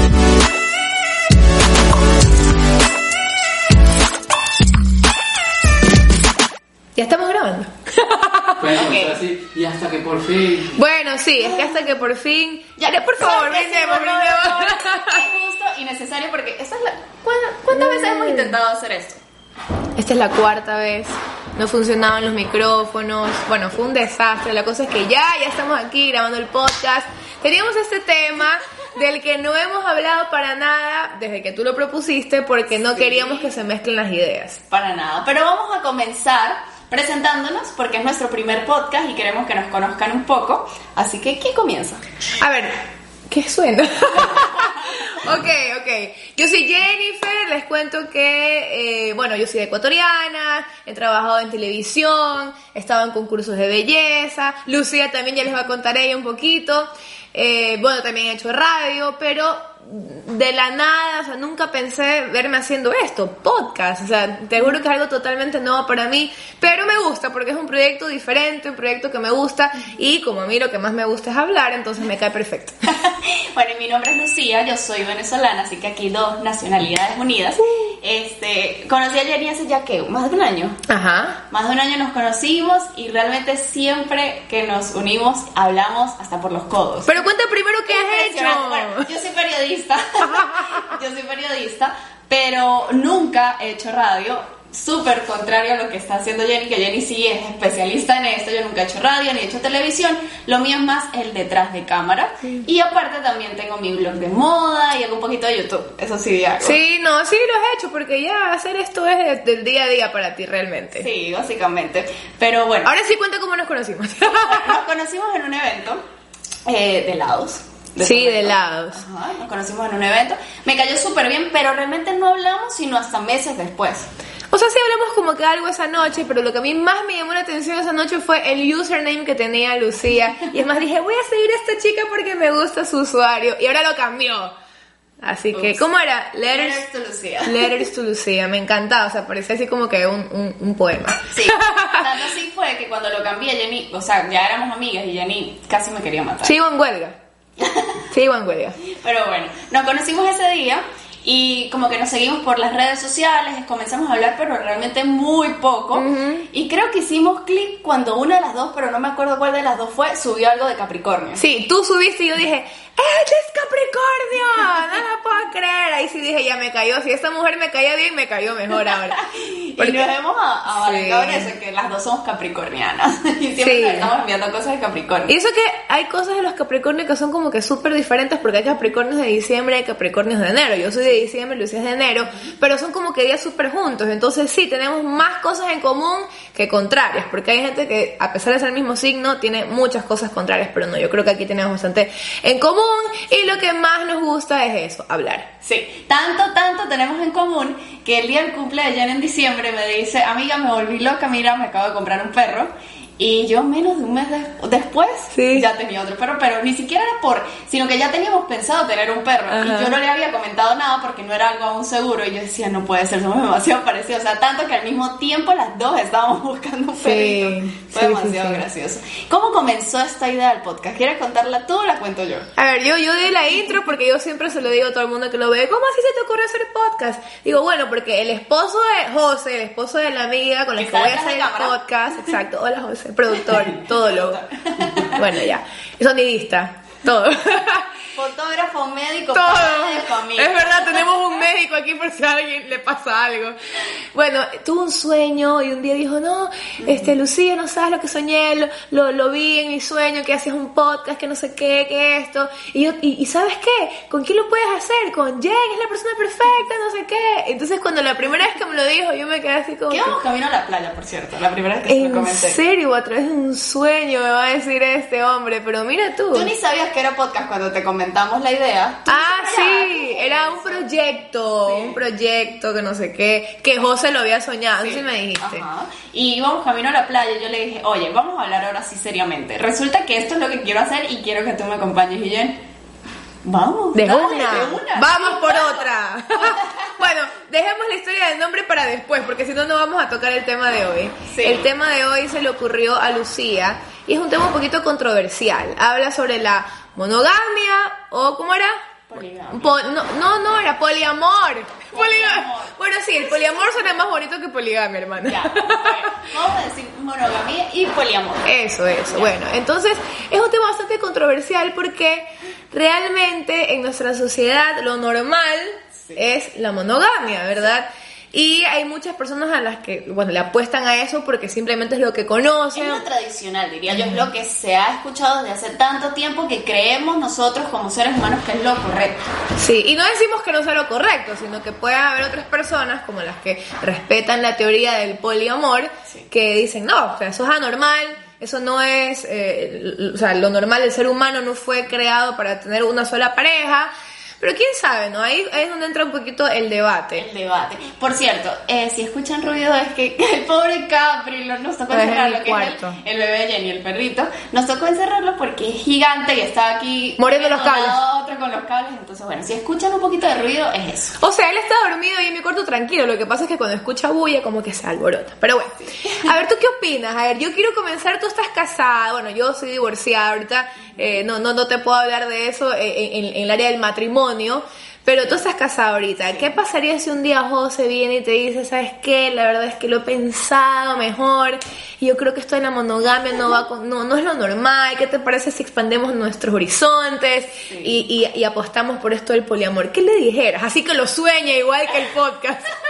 Ya estamos grabando. Bueno, Ok. así, y hasta que por fin. Bueno, sí, es que hasta que por fin. Ya, por favor, brindemos, por favor, brindemos. Es justo y necesario porque esta es la... ¿Cuántas, cuántas veces hemos intentado hacer esto? Esta es la cuarta vez. No funcionaban los micrófonos. Bueno, fue un desastre. La cosa es que ya, ya estamos aquí grabando el podcast. Teníamos este tema del que no hemos hablado para nada desde que tú lo propusiste porque no Sí. queríamos que se mezclen las ideas. Para nada. Pero vamos a comenzar presentándonos porque es nuestro primer podcast y queremos que nos conozcan un poco. Así que, ¿quién comienza? A ver, ¿qué suena? ok, ok. Yo soy Jennifer, les cuento que, eh, bueno, yo soy ecuatoriana, he trabajado en televisión, he estado en concursos de belleza, Lucía también ya les va a contar ella un poquito, eh, bueno, también he hecho radio, pero de la nada, o sea, nunca pensé verme haciendo esto, podcast, o sea, te juro que es algo totalmente nuevo para mí, pero me gusta porque es un proyecto diferente, un proyecto que me gusta y como a mí lo que más me gusta es hablar, entonces me cae perfecto. bueno, y mi nombre es Lucía, yo soy venezolana, así que aquí dos nacionalidades unidas. Este, conocí a Jenny hace ya que más de un año. Ajá. Más de un año nos conocimos y realmente siempre que nos unimos hablamos hasta por los codos. Pero cuenta primero qué has Impresionante. Bueno, hecho. yo soy periodista, yo soy periodista, pero nunca he hecho radio. Súper contrario a lo que está haciendo Jenny, que Jenny sí es especialista en esto. Yo nunca he hecho radio ni he hecho televisión. Lo mío es más el detrás de cámara. Y aparte también tengo mi blog de moda y hago un poquito de YouTube. Eso sí hago. Sí, no, sí lo has hecho porque ya hacer esto es de- del día a día para ti realmente. Sí, básicamente. Pero bueno. Ahora sí cuenta cómo nos conocimos. Nos conocimos en un evento eh, de helados. Sí, de helados. Ajá, nos conocimos en un evento. Me cayó súper bien, pero realmente no hablamos sino hasta meses después. O sea, sí hablamos como que algo esa noche, pero lo que a mí más me llamó la atención esa noche fue el username que tenía Lucía. Y es más, dije, voy a seguir a esta chica porque me gusta su usuario. Y ahora lo cambió. Así que, Ups. ¿cómo era? Letters, Letters to Lucía. Letters to Lucía. Me encantaba, o sea, parecía así como que un, un, un poema. Sí, tanto así fue que cuando lo cambié, Jenny, o sea, ya éramos amigas y Jenny casi me quería matar. Sigo en huelga. Sigo en huelga. Pero bueno, nos conocimos ese día y como que nos seguimos por las redes sociales, comenzamos a hablar, pero realmente muy poco. Y creo que hicimos clic cuando una de las dos, pero no me acuerdo cuál de las dos fue, subió algo de Capricornio. Sí, tú subiste y yo dije, ¡Este es Capricornio! No lo puedo creer. Ahí sí dije, ya me cayó. Si esta mujer me caía bien, me cayó mejor ahora. Y Porque- nos hemos a- abarcado en Sí. eso, que las dos somos capricornianas. Y siempre Sí. nos estamos enviando cosas de Capricornio. Y eso que hay cosas de los Capricornios que son como que súper diferentes porque hay Capricornios de diciembre y hay Capricornios de enero. Yo soy de diciembre, Lucía es de enero, pero son como que días súper juntos. Entonces sí, tenemos más cosas en común que contrarias, porque hay gente que a pesar de ser el mismo signo tiene muchas cosas contrarias, pero no, yo creo que aquí tenemos bastante en común y lo que más nos gusta es eso, hablar. Sí, tanto, tanto tenemos en común que el día del cumple de en diciembre me dice, amiga, me volví loca, mira, me acabo de comprar un perro. Y yo menos de un mes de- después Sí. ya tenía otro perro, pero ni siquiera era por, sino que ya teníamos pensado tener un perro. Ajá. Y yo no le había comentado nada porque no era algo aún seguro. Y yo decía, no puede ser, somos demasiado parecidos. O sea, tanto que al mismo tiempo las dos estábamos buscando un Sí, perrito. Fue sí, demasiado gracioso. ¿Cómo comenzó esta idea del podcast? ¿Quieres contarla tú o la cuento yo? A ver, yo, yo di la intro porque yo siempre se lo digo a todo el mundo que lo ve. ¿Cómo así se te ocurre hacer podcast? Digo, bueno, porque el esposo de José, el esposo de la amiga con la Que voy a hacer el cámara. podcast, exacto. Hola José, productor, todo lo. Bueno, ya. Sonidista, todo. Fotógrafo, médico, todo. familia. Es verdad, tenemos un médico aquí por si a alguien le pasa algo. Bueno, tuvo un sueño y un día dijo, no, este, Lucía, no sabes lo que soñé, lo, lo, lo vi en mi sueño, que hacías un podcast, que no sé qué, que esto. Y yo, y, y ¿sabes qué? ¿Con quién lo puedes hacer? Con Jen, es la persona perfecta, no sé qué. Entonces cuando la primera vez que me lo dijo, yo me quedé así como... Que camino a la playa, por cierto, la primera vez que se lo en comenté. serio, a través de un sueño me va a decir este hombre, pero mira tú. Tú ni sabías que era podcast cuando te la idea. Ah, sí, "Ah, era un proyecto, Sí. un proyecto que no sé qué, que José lo había soñado, Sí. sí me dijiste. Ajá. Y íbamos camino a la playa y yo le dije, oye, vamos a hablar ahora sí seriamente. Resulta que esto es lo que quiero hacer y quiero que tú me acompañes. Y Jen, vamos. De dale, una. de una. Vamos por otra. bueno, dejemos la historia del nombre para después, porque si no, no vamos a tocar el tema de hoy. Sí. El tema de hoy se le ocurrió a Lucía y es un tema un poquito controversial. Habla sobre la monogamia o, ¿cómo era? Poligamia. Po- no, no, no, era poliamor. Poliamor. Bueno, sí, el poliamor suena más bonito que poligamia, hermana. Ya, vamos a decir monogamia y poliamor. Eso, eso. Bueno, entonces es un tema bastante controversial porque realmente en nuestra sociedad lo normal es la monogamia, ¿verdad? Y hay muchas personas a las que, bueno, le apuestan a eso porque simplemente es lo que Es conocen. lo tradicional, diría yo, es lo que se ha escuchado desde hace tanto tiempo que creemos nosotros como seres humanos que es lo correcto. Sí, y no decimos que no sea lo correcto, sino que pueden haber otras personas, como las que respetan la teoría del poliamor, Sí. que dicen, no, o sea, eso es anormal, eso no es, eh, o sea, lo normal del ser humano no fue creado para tener una sola pareja, pero quién sabe, ¿no? Ahí, ahí es donde entra un poquito el debate. El debate. Por cierto, eh, si escuchan ruido es que el pobre Capri lo- nos tocó Es encerrarlo, el que es el, el bebé de Jenny, el perrito. Nos tocó encerrarlo porque es gigante y está aquí Mordiendo los cables. otro con los cables. Entonces, bueno, si escuchan un poquito de ruido es eso. O sea, él está dormido y en mi cuarto tranquilo. Lo que pasa es que cuando escucha bulla, como que se alborota. Pero bueno, a ver, ¿tú qué opinas? A ver, yo quiero comenzar. Tú estás casada. Bueno, yo soy divorciada ahorita. Eh, no, no, no te puedo hablar de eso en, en- en el área del matrimonio. Pero tú estás casada ahorita. ¿Qué pasaría si un día José viene y te dice, ¿sabes qué? La verdad es que lo he pensado mejor. Y yo creo que esto de la monogamia no va con, no, no es lo normal. ¿Qué te parece si expandemos nuestros horizontes y, y- y apostamos por esto del poliamor? ¿Qué le dijeras? Así que lo sueña igual que el podcast.